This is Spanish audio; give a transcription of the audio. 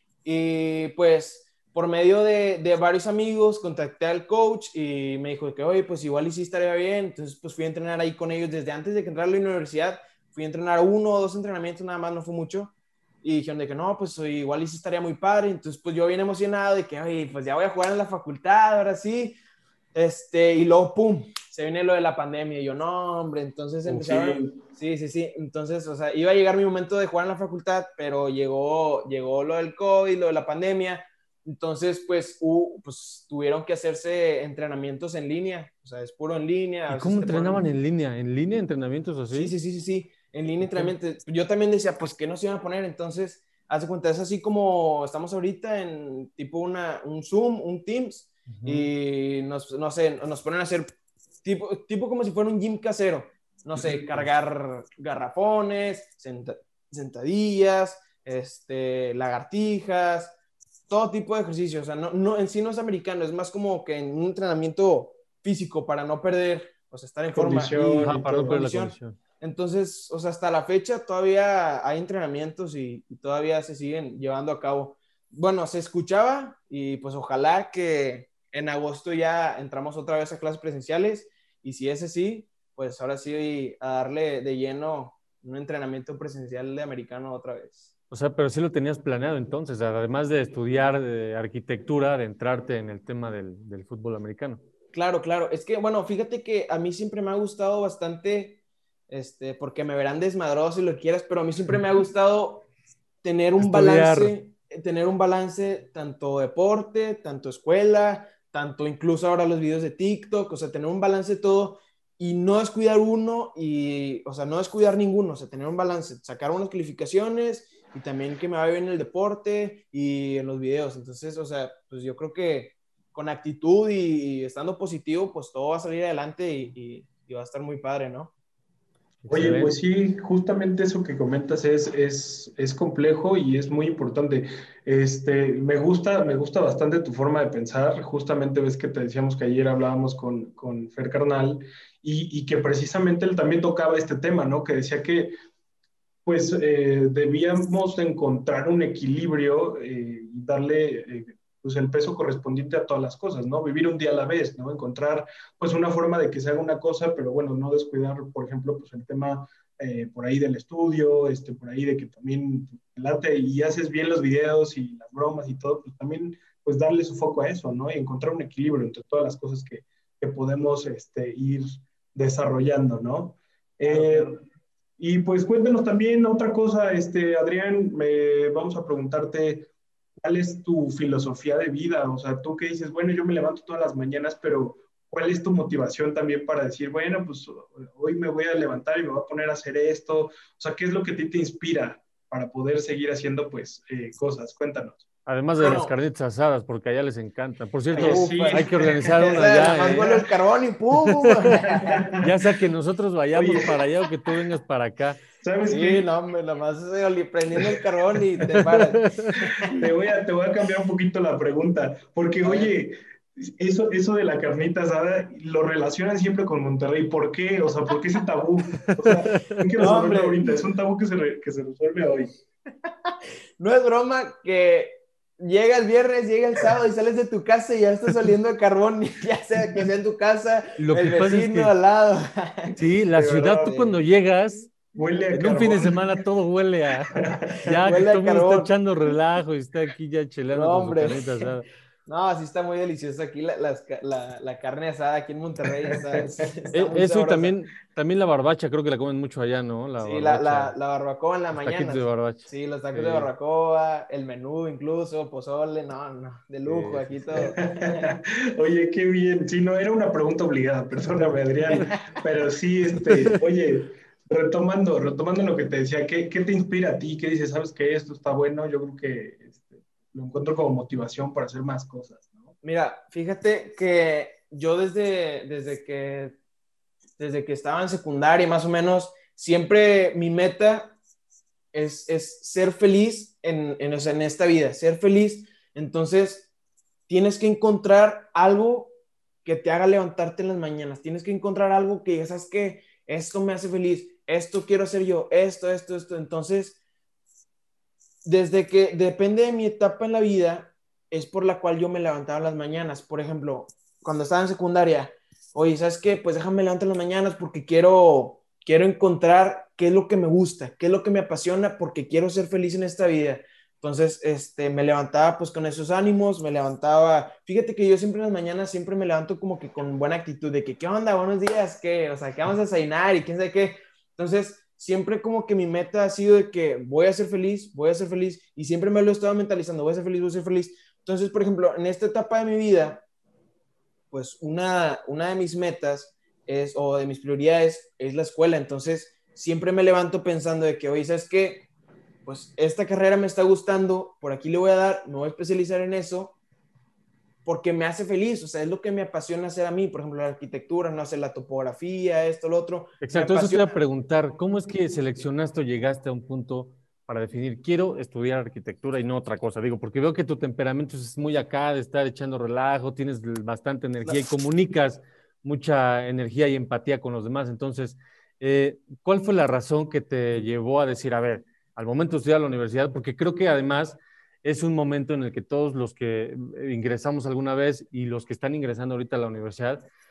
Y pues por medio de, de, varios amigos contacté al coach y me dijo que, oye, pues igual y sí estaría bien. Entonces, pues fui a entrenar ahí con ellos desde antes de que entrara a la universidad. Fui a entrenar uno o dos entrenamientos, nada más, no fue mucho. Y dijeron de que no, pues igual y sí estaría muy padre. Entonces, pues yo bien emocionado de que, oye, pues ya voy a jugar en la facultad, ahora sí. Este, y luego, pum, se viene lo de la pandemia. Y yo, no, hombre, entonces empezaron. Sí, sí, sí. Entonces, o sea, iba a llegar mi momento de jugar en la facultad, pero llegó, llegó lo del COVID, lo de la pandemia entonces, pues, pues tuvieron que hacerse entrenamientos en línea, o sea, es puro en línea. ¿Y cómo entrenaban en línea? ¿En línea entrenamientos así? Sí, sí, sí, sí, sí, en línea entrenamientos. Yo también decía, pues, ¿qué nos iban a poner? Entonces, haz cuenta, es así como estamos ahorita en tipo una, un Zoom, un Teams, y nos, no sé, nos ponen a hacer tipo, tipo como si fuera un gym casero, no sé, cargar garrafones, sentadillas, este, lagartijas, todo tipo de ejercicio, o sea, no, no, en sí no es americano, es más como que en un entrenamiento físico para no perder, o sea, estar en forma. Y, para no perder la Entonces, o sea, hasta la fecha todavía hay entrenamientos y, todavía se siguen llevando a cabo. Bueno, se escuchaba y pues ojalá que en agosto ya entramos otra vez a clases presenciales y si es así, pues ahora sí a darle de lleno un entrenamiento presencial de americano otra vez. O sea, pero sí lo tenías planeado entonces, además de estudiar de arquitectura, de entrarte en el tema del, del, fútbol americano. Claro, claro. Es que, bueno, fíjate que a mí siempre me ha gustado bastante, este, porque me verán desmadroso si lo quieras, pero a mí siempre me ha gustado tener un balance, tener un balance tanto deporte, tanto escuela, tanto incluso ahora los videos de TikTok, o sea, tener un balance de todo y no descuidar uno y, o sea, no descuidar ninguno, o sea, tener un balance, sacar unas calificaciones y también que me vaya bien en el deporte y en los videos. Entonces, o sea, pues yo creo que con actitud y, estando positivo, pues todo va a salir adelante y, va a estar muy padre, ¿no? Oye, pues sí, justamente eso que comentas es, es, es, complejo y es muy importante. Este, me, gusta, me gusta bastante tu forma de pensar. Justamente ves que te decíamos que ayer hablábamos con, con Fer Carnal y, y, que precisamente él también tocaba este tema, ¿no? Que decía que pues eh, debíamos encontrar un equilibrio eh, y darle eh, pues el peso correspondiente a todas las cosas, ¿no? Vivir un día a la vez, ¿no? Encontrar pues una forma de que se haga una cosa, pero bueno, no descuidar, por ejemplo, pues el tema por ahí del estudio, este, por ahí de que también late y haces bien los videos y las bromas y todo, pues también pues darle su foco a eso, ¿no? Y encontrar un equilibrio entre todas las cosas que, que podemos este, ir desarrollando, ¿no? Y pues cuéntanos también otra cosa, este, Adrián, me, vamos a preguntarte cuál es tu filosofía de vida, o sea, tú que dices, bueno, yo me levanto todas las mañanas, pero ¿cuál es tu motivación también para decir, bueno, pues hoy me voy a levantar y me voy a poner a hacer esto? O sea, ¿qué es lo que a ti te inspira para poder seguir haciendo pues eh, cosas? Cuéntanos. Además de las carnitas asadas, porque allá les encanta. Por cierto, hay que organizar una. Más ¿eh? el carbón y pum. ya sea que nosotros vayamos para allá o que tú vengas para acá. ¿Sabes sí, qué? no, hombre, nomás prendiendo el carbón y te paras. te, voy a, te voy a cambiar un poquito la pregunta, porque oye, eso, eso de la carnita asada lo relacionan siempre con Monterrey. ¿Por qué? O sea, ¿por qué ese tabú? O sea, hay que resolverlo ahorita. Es un tabú que se, que se resuelve hoy. No es broma que llega el viernes, llega el sábado y sales de tu casa y ya estás saliendo de carbón, ya sea que sea en tu casa, Lo el vecino al lado. Sí, la ciudad, tú cuando llegas, huele a en un fin de semana todo huele a. Ya que todo el mundo está echando relajo y está aquí ya chelando no, hombre. No, sí está muy delicioso aquí la, la, la, carne asada aquí en Monterrey. Eh, eso y también, también la barbacha, creo que la comen mucho allá, ¿no? La sí, la, la, barbacoa en la los mañana. de barbacha. Sí, los tacos de barbacoa, el menú incluso, pozole, no, no, de lujo aquí todo. oye, qué bien. Sí, no, era una pregunta obligada, perdóname, Adrián, pero sí, este, oye, retomando, retomando lo que te decía, ¿qué, ¿qué te inspira a ti? ¿Qué dices? ¿Sabes que esto está bueno? Yo creo que lo encuentro como motivación para hacer más cosas, ¿no? Mira, fíjate que yo desde, desde, que, desde que estaba en secundaria, más o menos, siempre mi meta es, es ser feliz en, en, en esta vida, ser feliz. Entonces, tienes que encontrar algo que te haga levantarte en las mañanas. Tienes que encontrar algo que digas, ¿sabes qué? Esto me hace feliz, esto quiero hacer yo, esto, esto, esto. Entonces, desde que depende de mi etapa en la vida, es por la cual yo me levantaba las mañanas. Por ejemplo, cuando estaba en secundaria, oye, ¿sabes qué? Pues déjame levantar las mañanas porque quiero, quiero encontrar qué es lo que me gusta, qué es lo que me apasiona, porque quiero ser feliz en esta vida. Entonces, este, me levantaba pues con esos ánimos, me levantaba, fíjate que yo siempre en las mañanas siempre me levanto como que con buena actitud de que, ¿qué onda? Buenos días, ¿qué? O sea, ¿qué vamos a desayunar? Y quién sabe qué. Entonces, siempre como que mi meta ha sido de que voy a ser feliz, voy a ser feliz, y siempre me lo he estado mentalizando, voy a ser feliz, voy a ser feliz. Entonces, por ejemplo, en esta etapa de mi vida, pues una, una de mis metas es, o de mis prioridades es la escuela. Entonces, siempre me levanto pensando de que, oye, ¿sabes qué? Pues esta carrera me está gustando, por aquí le voy a dar, me voy a especializar en eso, porque me hace feliz, o sea, es lo que me apasiona hacer a mí, por ejemplo, la arquitectura, no hacer la topografía, esto, lo otro. Exacto, eso te iba a preguntar, ¿cómo es que seleccionaste o llegaste a un punto para definir, quiero estudiar arquitectura y no otra cosa? Digo, porque veo que tu temperamento es muy acá, de estar echando relajo, tienes bastante energía y comunicas mucha energía y empatía con los demás, entonces, eh, ¿cuál fue la razón que te llevó a decir, a ver, al momento de estudiar a la universidad, porque creo que además es un momento en el que todos los que eh, ingresamos alguna vez y los que están ingresando ahorita a la universidad,